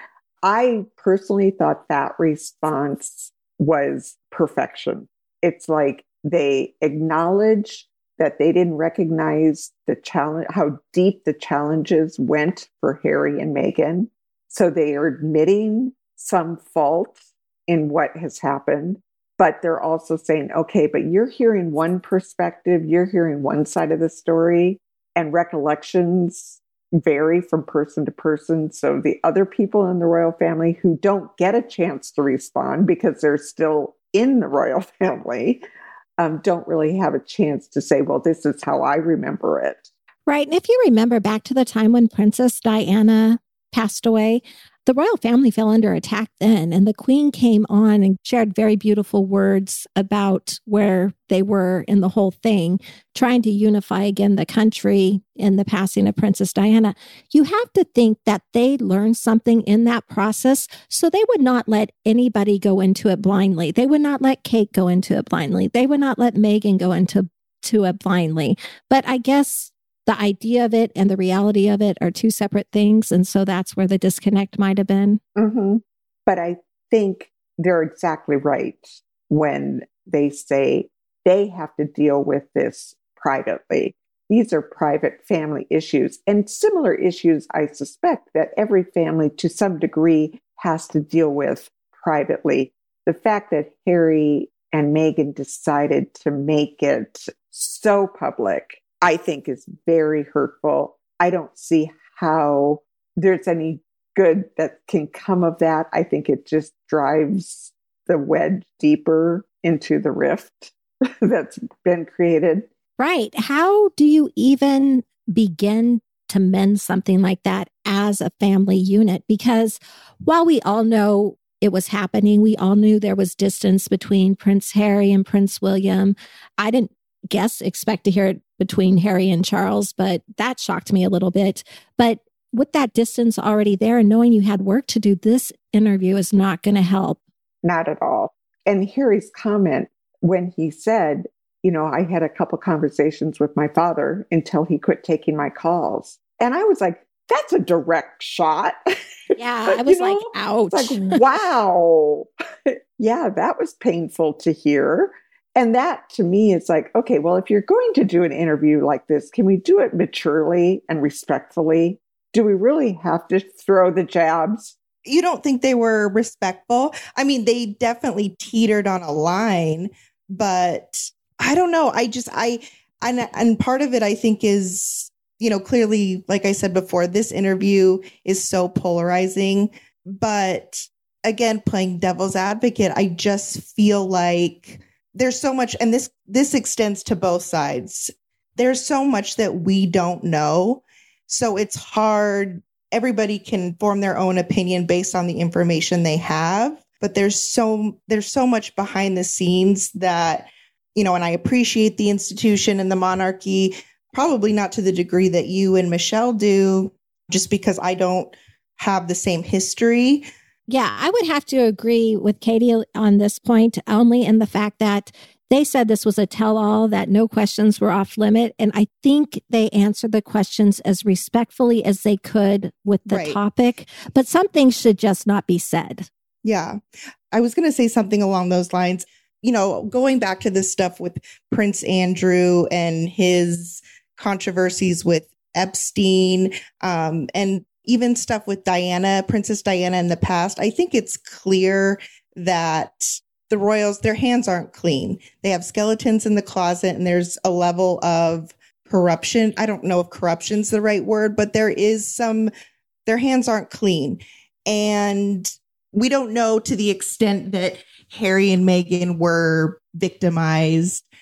I personally thought that response was perfection. It's like they acknowledge that they didn't recognize the challenge, how deep the challenges went for Harry and Meghan. So they are admitting some fault in what has happened but they're also saying, okay, but you're hearing one perspective, you're hearing one side of the story, and recollections vary from person to person. So the other people in the royal family who don't get a chance to respond because they're still in the royal family um, don't really have a chance to say, well, this is how I remember it. Right. And if you remember back to the time when Princess Diana passed away, the royal family fell under attack then, and the queen came on and shared very beautiful words about where they were in the whole thing, trying to unify again the country in the passing of Princess Diana. You have to think that they learned something in that process, so they would not let anybody go into it blindly. They would not let Kate go into it blindly. They would not let Meghan go into to it blindly. But I guess the idea of it and the reality of it are two separate things. And so that's where the disconnect might have been. Mm-hmm. But I think they're exactly right when they say they have to deal with this privately. These are private family issues and similar issues, I suspect, that every family to some degree has to deal with privately. The fact that Harry and Meghan decided to make it so public I think is very hurtful. I don't see how there's any good that can come of that. I think it just drives the wedge deeper into the rift that's been created. Right. How do you even begin to mend something like that as a family unit? Because while we all know it was happening, we all knew there was distance between Prince Harry and Prince William. I didn't guess expect to hear it between Harry and Charles, but that shocked me a little bit. But with that distance already there and knowing you had work to do, this interview is not going to help. Not at all. And Harry's comment when he said, you know, I had a couple conversations with my father until he quit taking my calls. And I was like, that's a direct shot. Yeah, I was like, ouch. Like, wow. yeah, that was painful to hear. And that to me is like, okay, well, if you're going to do an interview like this, can we do it maturely and respectfully? Do we really have to throw the jabs? You don't think they were respectful? I mean, they definitely teetered on a line, but I don't know. I just, I, and, and part of it, I think, is, you know, clearly, like I said before, this interview is so polarizing. But again, playing devil's advocate, I just feel like there's so much and this this extends to both sides. There's so much that we don't know. So it's hard. Everybody can form their own opinion based on the information they have but there's so there's so much behind the scenes that you know and i appreciate the institution and the monarchy probably not to the degree that you and michelle do just because i don't have the same history yeah, I would have to agree with Katie on this point, only in the fact that they said this was a tell all, that no questions were off limit. And I think they answered the questions as respectfully as they could with the right. topic, but some things should just not be said. Yeah. I was going to say something along those lines. You know, going back to this stuff with Prince Andrew and his controversies with Epstein um, and even stuff with Diana, Princess Diana in the past, I think it's clear that the royals, their hands aren't clean. They have skeletons in the closet and there's a level of corruption. I don't know if corruption's the right word, but there is some, their hands aren't clean. And we don't know to the extent that Harry and Meghan were victimized.